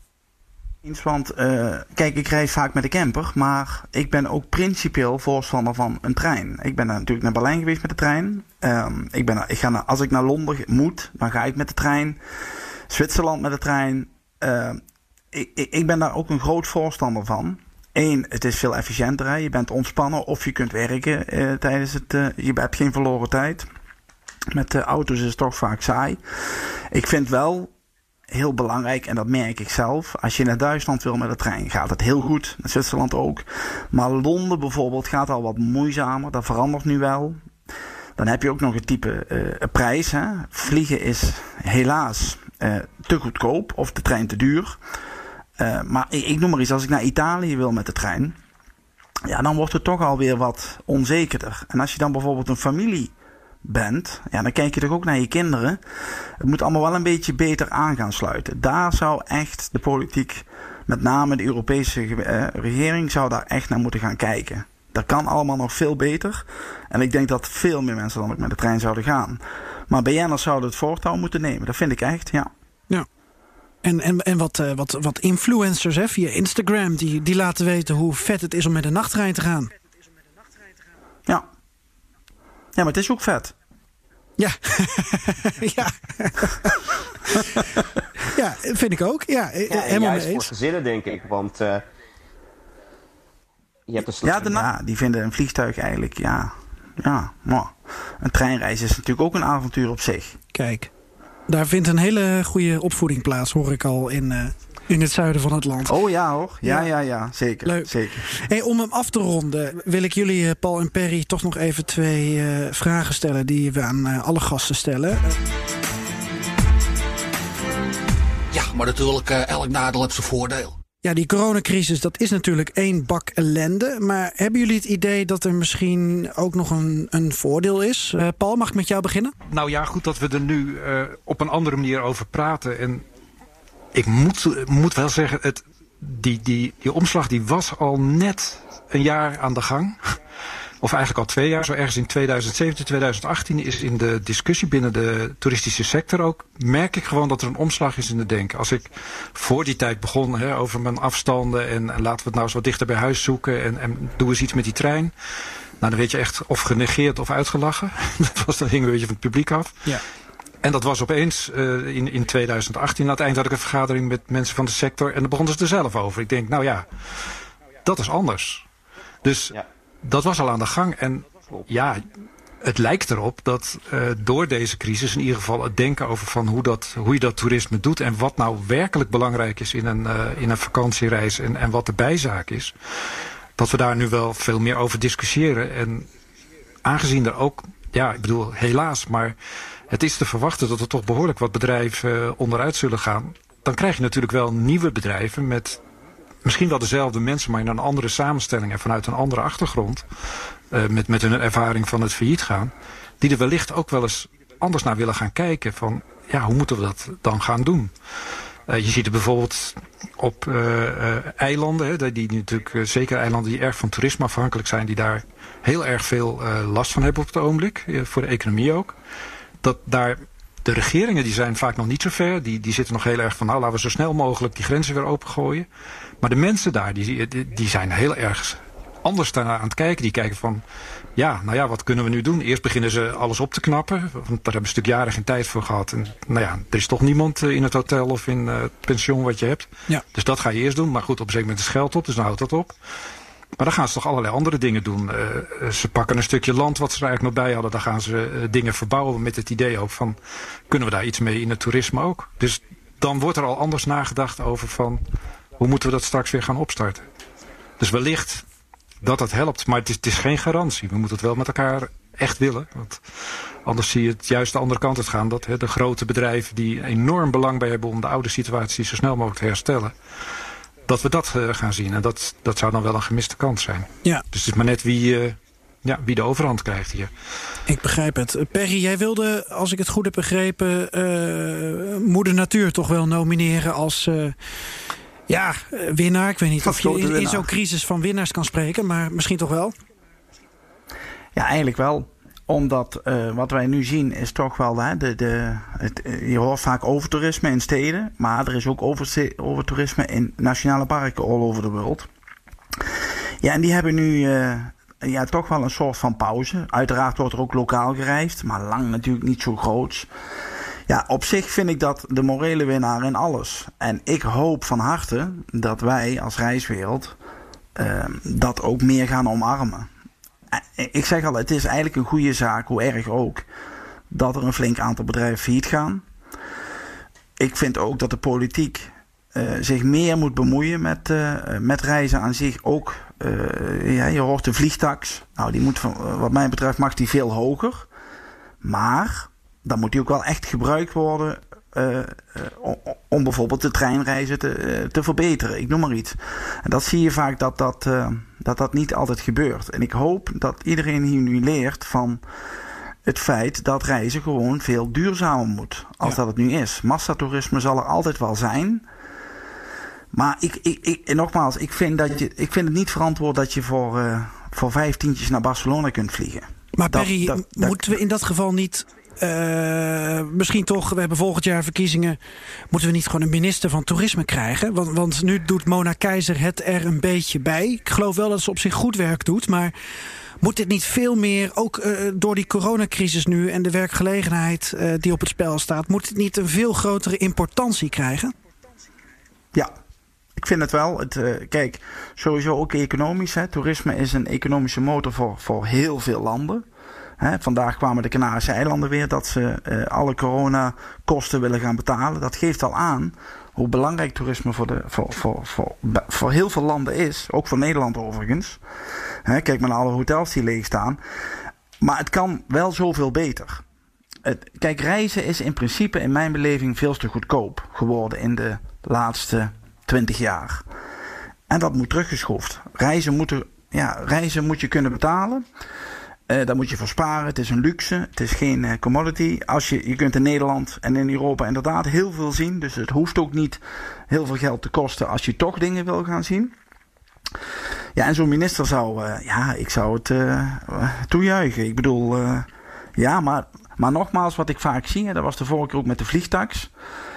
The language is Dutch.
Want uh, kijk, ik reis vaak met de camper, maar ik ben ook principieel voorstander van een trein. Ik ben natuurlijk naar Berlijn geweest met de trein. Um, ik ben, ik ga naar, als ik naar Londen moet, dan ga ik met de trein. Zwitserland met de trein. Uh, ik, ik ben daar ook een groot voorstander van. Eén, het is veel efficiënter. Hè? Je bent ontspannen of je kunt werken uh, tijdens het. je hebt geen verloren tijd. Met de auto's is het toch vaak saai. Ik vind wel heel belangrijk en dat merk ik zelf. Als je naar Duitsland wil met de trein, gaat het heel goed. Naar Zwitserland ook. Maar Londen bijvoorbeeld gaat al wat moeizamer. Dat verandert nu wel. Dan heb je ook nog het type uh, prijs. Hè. Vliegen is helaas uh, te goedkoop of de trein te duur. Uh, maar ik, ik noem maar iets, als ik naar Italië wil met de trein, ja, dan wordt het toch alweer wat onzekerder. En als je dan bijvoorbeeld een familie bent, ja, dan kijk je toch ook naar je kinderen. Het moet allemaal wel een beetje beter aan gaan sluiten. Daar zou echt de politiek, met name de Europese uh, regering, zou daar echt naar moeten gaan kijken. Dat kan allemaal nog veel beter. En ik denk dat veel meer mensen dan ook met de trein zouden gaan. Maar BN'ers zouden het voortouw moeten nemen. Dat vind ik echt, ja. Ja. En, en, en wat, uh, wat, wat influencers hè, via Instagram, die, die laten weten hoe vet het is om met de nachttrein te gaan. Ja. Maar het is ook vet. Ja. ja. ja, vind ik ook. Ja, ja helemaal juist mee voor gezinnen, denk ik. Want uh, je hebt een ja, de ja, die vinden een vliegtuig eigenlijk, ja... Ja, maar een treinreis is natuurlijk ook een avontuur op zich. Kijk, daar vindt een hele goede opvoeding plaats, hoor ik al in, uh, in het zuiden van het land. Oh ja hoor, ja, ja, ja, zeker. Leuk. zeker. Hey, om hem af te ronden wil ik jullie, Paul en Perry, toch nog even twee uh, vragen stellen die we aan uh, alle gasten stellen. Ja, maar natuurlijk, uh, elk nadeel heeft zijn voordeel. Ja, die coronacrisis, dat is natuurlijk één bak ellende. Maar hebben jullie het idee dat er misschien ook nog een, een voordeel is? Uh, Paul, mag ik met jou beginnen? Nou ja, goed dat we er nu uh, op een andere manier over praten. En ik moet, moet wel zeggen, het, die, die, die omslag die was al net een jaar aan de gang. Of eigenlijk al twee jaar. Zo ergens in 2017, 2018 is in de discussie binnen de toeristische sector ook... merk ik gewoon dat er een omslag is in het denken. Als ik voor die tijd begon hè, over mijn afstanden... En, en, laten we het nou eens wat dichter bij huis zoeken... en, en doe eens iets met die trein... Nou, dan weet je echt of genegeerd of uitgelachen. dat was, dan hing een beetje van het publiek af. Ja. En dat was opeens uh, in, in 2018. Aan het eind had ik een vergadering met mensen van de sector. En dan begonnen ze er zelf over. Ik denk, nou ja, dat is anders. Dus ja. dat was al aan de gang. En ja, het lijkt erop dat uh, door deze crisis in ieder geval het denken over van hoe, dat, hoe je dat toerisme doet. En wat nou werkelijk belangrijk is in een, uh, in een vakantiereis. En, en wat de bijzaak is. Dat we daar nu wel veel meer over discussiëren. En aangezien er ook, ja, ik bedoel helaas, maar het is te verwachten dat er toch behoorlijk wat bedrijven onderuit zullen gaan. Dan krijg je natuurlijk wel nieuwe bedrijven met misschien wel dezelfde mensen, maar in een andere samenstelling en vanuit een andere achtergrond. Uh, met, met hun ervaring van het failliet gaan. Die er wellicht ook wel eens anders naar willen gaan kijken. Van ja, hoe moeten we dat dan gaan doen? Uh, je ziet het bijvoorbeeld op eilanden, hè, die natuurlijk zeker eilanden die erg van toerisme afhankelijk zijn, die daar heel erg veel last van hebben op het ogenblik, voor de economie ook dat daar de regeringen die zijn vaak nog niet zo ver. Die, die zitten nog heel erg van nou laten we zo snel mogelijk die grenzen weer opengooien. Maar de mensen daar die, die, die zijn heel erg anders daar aan het kijken. Die kijken van, ja, nou ja, wat kunnen we nu doen? Eerst beginnen ze alles op te knappen. Want daar hebben ze natuurlijk jaren geen tijd voor gehad. En nou ja, er is toch niemand in het hotel of in het pension wat je hebt. Ja. Dus dat ga je eerst doen. Maar goed, op een zeker moment is geld op, dus dan houdt dat op. Maar dan gaan ze toch allerlei andere dingen doen. Uh, ze pakken een stukje land wat ze er eigenlijk nog bij hadden. Dan gaan ze uh, dingen verbouwen met het idee ook van... kunnen we daar iets mee in het toerisme ook? Dus dan wordt er al anders nagedacht over van... hoe moeten we dat straks weer gaan opstarten? Dus wellicht dat dat helpt, maar het is, het is geen garantie. We moeten het wel met elkaar echt willen. Want anders zie je het juist de andere kant uit gaan. Dat hè, de grote bedrijven die enorm belang bij hebben... om de oude situatie zo snel mogelijk te herstellen dat we dat uh, gaan zien. En dat, dat zou dan wel een gemiste kans zijn. Ja. Dus het is maar net wie, uh, ja, wie de overhand krijgt hier. Ik begrijp het. Perry, jij wilde, als ik het goed heb begrepen... Uh, Moeder Natuur toch wel nomineren als... ja, winnaar. Ik weet niet of je in, in zo'n crisis van winnaars kan spreken, maar misschien toch wel? Ja, eigenlijk wel omdat uh, wat wij nu zien is toch wel, hè, de, de, het, je hoort vaak overtoerisme in steden, maar er is ook over, overtoerisme in nationale parken all over the world. Ja, en die hebben nu uh, ja, toch wel een soort van pauze. Uiteraard wordt er ook lokaal gereisd, maar lang natuurlijk niet zo groot. Ja, op zich vind ik dat de morele winnaar in alles. En ik hoop van harte dat wij als reiswereld dat ook meer gaan omarmen ik zeg al, het is eigenlijk een goede zaak, hoe erg ook, dat er een flink aantal bedrijven failliet gaan. Ik vind ook dat de politiek uh, zich meer moet bemoeien met, uh, met reizen aan zich. Ook, ja, je hoort de vliegtax. Nou, die moet, van, wat mij betreft, mag die veel hoger. Maar dan moet die ook wel echt gebruikt worden uh, om bijvoorbeeld de treinreizen te, te verbeteren. Ik noem maar iets. En dat zie je vaak dat dat, dat dat niet altijd gebeurt. En ik hoop dat iedereen hier nu leert van het feit dat reizen gewoon veel duurzamer moet. Als ja. dat het nu is. Massatoerisme zal er altijd wel zijn. Maar ik, ik, ik, nogmaals, ik vind, dat je, ik vind het niet verantwoord dat je voor, uh, voor vijf tientjes naar Barcelona kunt vliegen. Maar Perry, dat, dat, moeten we in dat geval niet uh, misschien toch, we hebben volgend jaar verkiezingen. Moeten we niet gewoon een minister van toerisme krijgen? Want, want nu doet Mona Keizer het er een beetje bij. Ik geloof wel dat ze op zich goed werk doet. Maar moet dit niet veel meer, ook uh, door die coronacrisis nu en de werkgelegenheid uh, die op het spel staat, moet het niet een veel grotere importantie krijgen? Ja, ik vind het wel. Het, kijk, sowieso ook economisch. Hè. Toerisme is een economische motor voor, voor heel veel landen. Vandaag kwamen de Canarische eilanden weer dat ze uh, alle coronakosten willen gaan betalen. Dat geeft al aan hoe belangrijk toerisme voor, de, voor, voor, voor, voor heel veel landen is. Ook voor Nederland overigens. Kijk maar naar alle hotels die leeg staan. Maar het kan wel zoveel beter. Het, kijk, reizen is in principe in mijn beleving veel te goedkoop geworden in de laatste 20 jaar. En dat moet teruggeschroefd. Reizen, ja, reizen moet je kunnen betalen. Uh, daar moet je voor sparen. Het is een luxe. Het is geen uh, commodity. Als je, je kunt in Nederland en in Europa inderdaad heel veel zien. Dus het hoeft ook niet heel veel geld te kosten als je toch dingen wil gaan zien. Ja, en zo'n minister zou, uh, ja, ik zou het toejuichen. Ik bedoel, ja, maar, maar nogmaals, wat ik vaak zie, en dat was de vorige keer ook met de vliegtax.